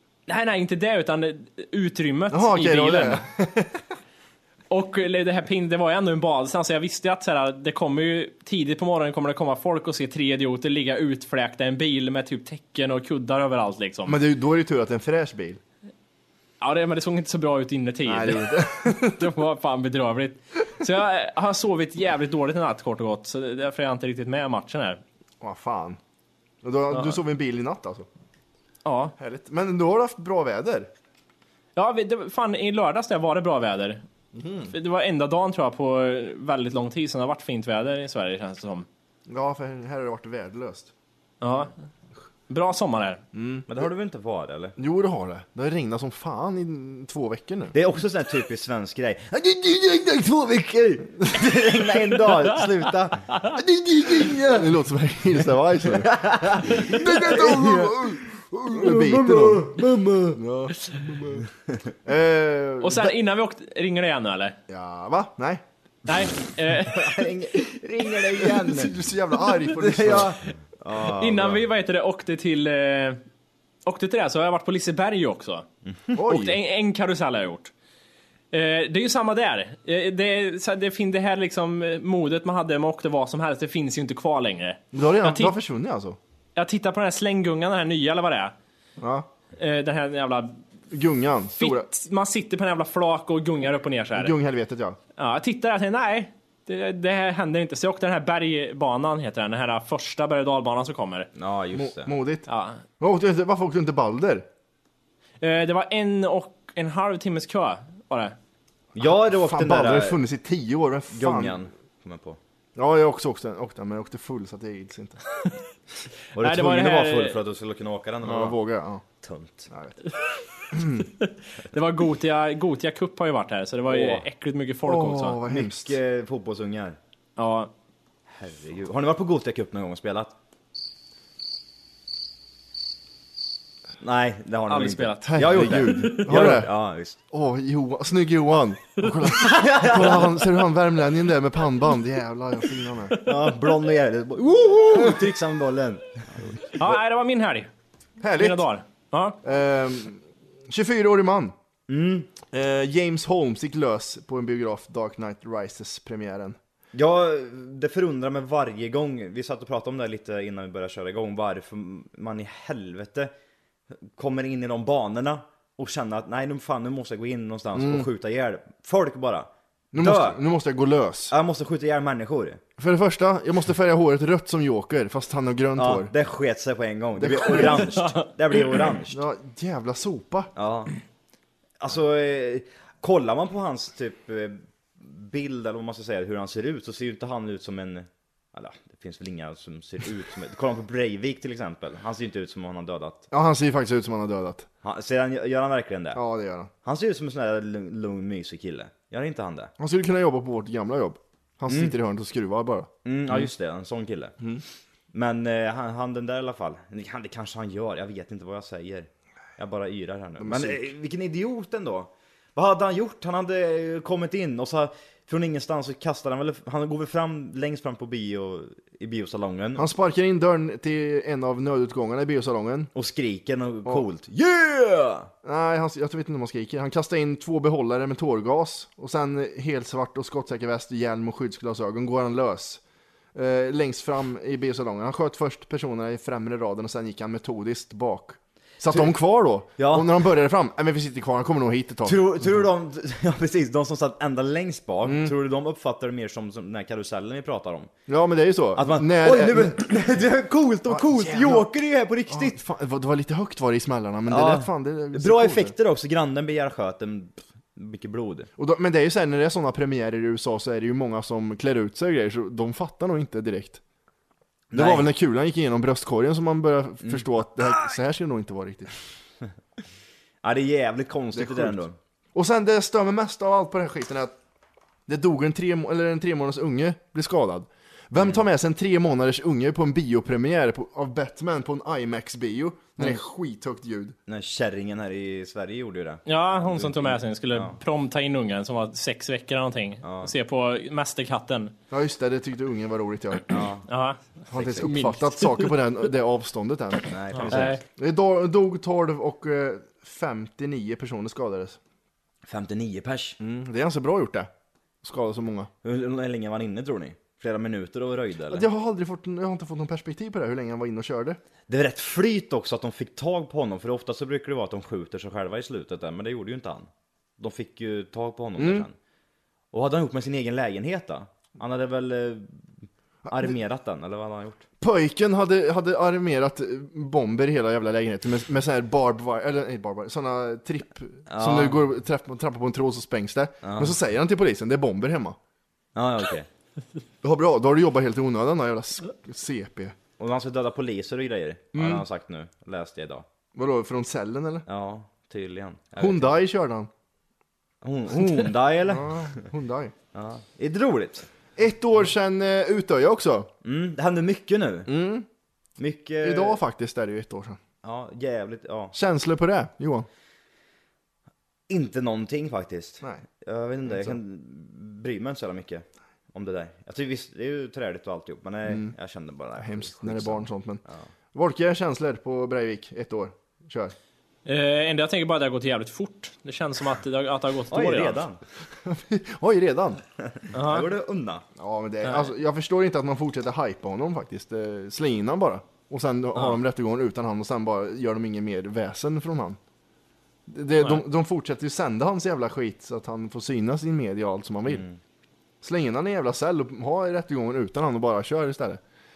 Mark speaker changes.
Speaker 1: Nej, nej, inte det, utan eh, utrymmet
Speaker 2: Jaha,
Speaker 1: i
Speaker 2: okej, det var
Speaker 1: bilen.
Speaker 2: det.
Speaker 1: Och eller, det här pin, det var ju ändå en badstrand, så alltså, jag visste ju att så här, det kommer ju, tidigt på morgonen kommer det komma folk och se tre idioter ligga utfläkta i en bil med typ täcken och kuddar överallt liksom.
Speaker 2: Men det, då är det tur att det är en fräsch bil.
Speaker 1: Ja, det, men det såg inte så bra ut inuti.
Speaker 2: Nej, det gjorde inte.
Speaker 1: Det var fan bedrövligt. Så jag eh, har sovit jävligt dåligt i natt kort och gott, så det- därför är jag inte riktigt med i matchen här.
Speaker 2: Vad fan. Och då, du sov i en bil i natt alltså?
Speaker 1: Ja,
Speaker 2: Härligt. Men då har du haft bra väder.
Speaker 1: ja vi- det, var- fan i lördags där var det bra väder. För Det var enda dagen tror jag på väldigt lång tid sedan det har varit fint väder i Sverige känns det som.
Speaker 2: Ja, för här har det varit värdelöst.
Speaker 1: Ja. Bra sommar här.
Speaker 3: Men det har du väl inte varit eller?
Speaker 2: Jo, det har det. Det har regnat som fan i två veckor nu.
Speaker 3: Det är också en sån här typisk svensk grej. Det regnar i två veckor! Det regnar en dag, sluta!
Speaker 2: Det låter som en Hills Have Eyes nu. Nu biter hon. Ja. Eh,
Speaker 1: Och sen innan vi åkte, ringer det igen nu eller?
Speaker 2: Ja, va? Nej?
Speaker 1: Nej, eh,
Speaker 3: Ringer det igen?
Speaker 2: Du är så jävla arg på det.
Speaker 3: Ja.
Speaker 1: innan vi vad heter det, åkte till eh, Åkte till det här så har jag varit på Liseberg också. Åkt en,
Speaker 2: Oj.
Speaker 1: en karusell har jag gjort. Eh, det är ju samma där. Eh, det, är så här, det, fin- det här liksom eh, modet man hade, man åkte vad som helst, det finns ju inte kvar längre.
Speaker 2: Du har redan
Speaker 1: Jag titt-
Speaker 2: du har försvunnit alltså?
Speaker 1: Jag tittar på den här slänggungan, den här nya eller vad det är.
Speaker 2: Ja.
Speaker 1: Eh, Den här jävla
Speaker 2: Gungan. Stora.
Speaker 1: fitt, man sitter på en jävla flak och gungar upp och ner så här.
Speaker 2: Gunghelvetet ja.
Speaker 1: Ja, jag tittar och tänkte nej, det, det här händer inte. Så jag åkte den här bergbanan, heter den, den här första berg och dalbanan som kommer.
Speaker 3: Ja, just det.
Speaker 2: Modigt.
Speaker 1: Ja.
Speaker 2: Varför åkte du inte- varför åkte du inte Balder?
Speaker 1: Eh, Det var en och en halv timmes kö var det.
Speaker 3: Jag har åkt
Speaker 2: Fan,
Speaker 3: den
Speaker 2: Balder har
Speaker 3: där
Speaker 2: ju funnits i tio år. Men fan.
Speaker 3: gungan. Kom jag på.
Speaker 2: Ja, jag har också åkt den, åkt den, men jag åkte full så att det gills inte.
Speaker 3: Var du
Speaker 1: Nej, det var
Speaker 3: tvungen
Speaker 1: det här-
Speaker 3: att vara full för att du skulle kunna åka den? eller
Speaker 2: Ja, jag
Speaker 3: vad?
Speaker 2: vågar. Ja.
Speaker 3: Tunt.
Speaker 1: Det var Gotia, Gotia Cup har ju varit här, så det var ju
Speaker 3: Åh.
Speaker 1: äckligt mycket folk
Speaker 2: Åh,
Speaker 1: också.
Speaker 2: vad hemskt.
Speaker 3: Mycket fotbollsungar.
Speaker 1: Ja.
Speaker 3: Herregud. Har ni varit på Gothia Cup någon gång och spelat? Nej, det har ni väl
Speaker 1: Aldrig
Speaker 3: inte.
Speaker 1: spelat.
Speaker 3: Jag har gjort
Speaker 2: Herregud.
Speaker 3: det.
Speaker 2: Har du
Speaker 3: Jag
Speaker 2: det?
Speaker 3: Ja, visst.
Speaker 2: Åh, Johan. Snygg Johan. Och Kolla, kolla han, ser du han värmlänningen där med pannband? Jävlar, jag fin han är.
Speaker 3: Ja, blond och jävligt. Woho! Trixar med bollen.
Speaker 1: Ja, nej, det var min helg. Mina
Speaker 2: Härligt.
Speaker 1: dagar. Ja.
Speaker 2: Ehm, 24-årig man. Eh, James Holmes gick lös på en biograf Dark Knight Rises-premiären.
Speaker 3: Ja, det förundrar mig varje gång. Vi satt och pratade om det här lite innan vi började köra igång. Varför man i helvete kommer in i de banorna och känner att nej, nu fan, nu måste jag gå in någonstans och skjuta ihjäl folk bara.
Speaker 2: Nu
Speaker 3: Dö!
Speaker 2: måste, nu måste jag gå lös.
Speaker 3: Jag måste skjuta ihjäl människor.
Speaker 2: För det första, jag måste färga håret rött som Joker, fast han har grönt
Speaker 3: Ja,
Speaker 2: hår.
Speaker 3: det sket sig på en gång. Det blir orange. Det blir orange.
Speaker 2: Ja, jävla sopa.
Speaker 3: Ja. Alltså, eh, kollar man på hans typ eh, bild eller vad man ska säga, hur han ser ut, så ser ju inte han ut som en... Eller, det finns väl inga som ser ut som... Kolla på Breivik till exempel. Han ser ju inte ut som om han har dödat.
Speaker 2: Ja, han ser ju faktiskt ut som han har dödat.
Speaker 3: Han, ser han, gör han verkligen det?
Speaker 2: Ja, det gör han.
Speaker 3: Han ser ut som en sån där lugn, lugn mysig kille. Gör inte han det?
Speaker 2: Han skulle kunna jobba på vårt gamla jobb. Han sitter i hörnet och skruvar bara.
Speaker 3: Mm, ja just det, en sån kille. Men eh, han, han den där i alla fall. Han, det kanske han gör, jag vet inte vad jag säger. Jag bara yrar här nu. Men eh, vilken idiot ändå. Vad hade han gjort? Han hade eh, kommit in och så Från ingenstans så kastar han väl, han går väl fram längst fram på bio, i biosalongen
Speaker 2: Han sparkar in dörren till en av nödutgångarna i biosalongen.
Speaker 3: och skriker något coolt. Yeah!
Speaker 2: Nej, han, jag vet inte om han skriker. Han kastar in två behållare med tårgas och sen helt svart och skottsäker väst, hjälm och skyddsglasögon går han lös. Eh, längst fram i biosalongen. Han sköt först personerna i främre raden och sen gick han metodiskt bak. Satt de kvar då?
Speaker 3: Ja.
Speaker 2: Och när de började fram, nej men vi sitter kvar, han kommer nog hit ett tag.
Speaker 3: Tror, tror du de, ja Mm. precis, de som satt ända längst bak, tror du de uppfattar det mer som, som den här karusellen vi pratar om?
Speaker 2: Ja men det är ju så.
Speaker 3: Att man,
Speaker 2: När-
Speaker 3: oj nu, det är coolt, det var coolt,
Speaker 2: jävlar.
Speaker 3: Joker är ju här på riktigt!
Speaker 2: Ja, fan, det var- det var lite högt var det i smällarna, men
Speaker 3: Ja.
Speaker 2: det lät fan... Det, det
Speaker 3: Bra effekter också, grannen begär sköten, pff, mycket blod.
Speaker 2: Och då, men det är ju såhär, när det är sådana premiärer i USA så är det ju många som klär ut sig och grejer, så de fattar nog inte direkt. Det
Speaker 3: Nej.
Speaker 2: var väl när kulan gick igenom bröstkorgen som man började f- förstå att det här, så här ska det nog inte vara riktigt.
Speaker 3: Ja det är jävligt konstigt det,
Speaker 2: Det är
Speaker 3: där
Speaker 2: sjukt.
Speaker 3: ändå.
Speaker 2: Och sen det stör mig mest av allt på den här skiten är att det dog en tre, må- eller en tre månaders unge blev skadad. Vem tar med sig en tre månaders unge på en biopremiär på, av Batman på en IMAX-bio när det är skithögt ljud?
Speaker 3: Den här kärringen här i Sverige gjorde ju det.
Speaker 1: Ja, hon som tog med sig skulle prompta in ungen som var sex veckor eller någonting. Och se på Mästerkatten.
Speaker 2: Ja just det, det tyckte ungen var roligt jag. Jag
Speaker 1: Ja.
Speaker 2: har inte ens uppfattat saker på den, det avståndet än.
Speaker 3: Nej, precis.
Speaker 1: Nej.
Speaker 2: Det do- dog 12 och eh, 59 personer skadades.
Speaker 3: 59 pers.
Speaker 2: Mm, det är ganska bra gjort det. Skada så många.
Speaker 3: Hur hur länge var han inne tror ni? Flera minuter och röjde eller?
Speaker 2: Jag har aldrig fått, jag har inte fått någon perspektiv på det, här, hur länge han var inne och körde.
Speaker 3: Det är rätt flyt också att de fick tag på honom, för ofta så brukar det vara att de skjuter sig själva i slutet där, men det gjorde ju inte han. De fick ju tag på honom där
Speaker 2: Mm.
Speaker 3: sen. Och hade han gjort med sin egen lägenhet då? Han hade väl eh, armerat den, eller vad hade han gjort?
Speaker 2: Pöjken hade, hade armerat bomber i hela jävla lägenheten med, med sån här barb wire, eller nej barb wire, såna tripp som nu går träff, trampar på en tråd så sprängs det. Men så säger han till polisen, det är bomber hemma.
Speaker 3: Ja, ja, okej.
Speaker 2: Ja bra, då har du jobbat helt i onödan då jävla s- CP.
Speaker 3: Och han ska döda poliser och grejer, har
Speaker 2: Mm.
Speaker 3: han sagt nu. Läste jag idag.
Speaker 2: Vadå, från cellen eller?
Speaker 3: Ja, tydligen. Jag vet inte.
Speaker 2: Hyundai körde han.
Speaker 3: Hon, Hyundai eller?
Speaker 2: Ja, Hyundai.
Speaker 3: Ja. Är det roligt?
Speaker 2: Ett år sedan eh, Utöja också.
Speaker 3: Mm, det händer mycket nu. Mycket...
Speaker 2: Mm. Idag faktiskt är det ju ett år sedan.
Speaker 3: Ja, jävligt. Ja.
Speaker 2: Känslor på det, Johan?
Speaker 3: Inte någonting faktiskt.
Speaker 2: Nej.
Speaker 3: Jag vet inte, jag kan bry mig inte så jävla mycket om det där. Jag tycker visst, det är ju träligt och alltihop, men nej, jag kände bara...
Speaker 2: Hemskt
Speaker 3: skitsamma.
Speaker 2: när Mm. det är barn och sånt men. Volkiga känslor på Breivik, ett år. Kör.
Speaker 1: Eh, enda jag tänker bara att det har gått jävligt fort. Det känns som att det har, att det har gått ett
Speaker 3: Oj,
Speaker 1: år
Speaker 3: redan?
Speaker 2: Oj, redan?
Speaker 3: Här går det undan.
Speaker 2: Ja, men det, alltså, jag förstår inte att man fortsätter hypa honom faktiskt. Eh, Släng in han bara. Och sen har de rättegången utan han och sen bara gör de inget mer väsen från han. Det, det- de, de fortsätter ju sända hans jävla skit så att han får synas i media och allt som han vill.
Speaker 3: Mm.
Speaker 2: Släng in han i en jävla cell och ha rättegången utan han och bara kör istället.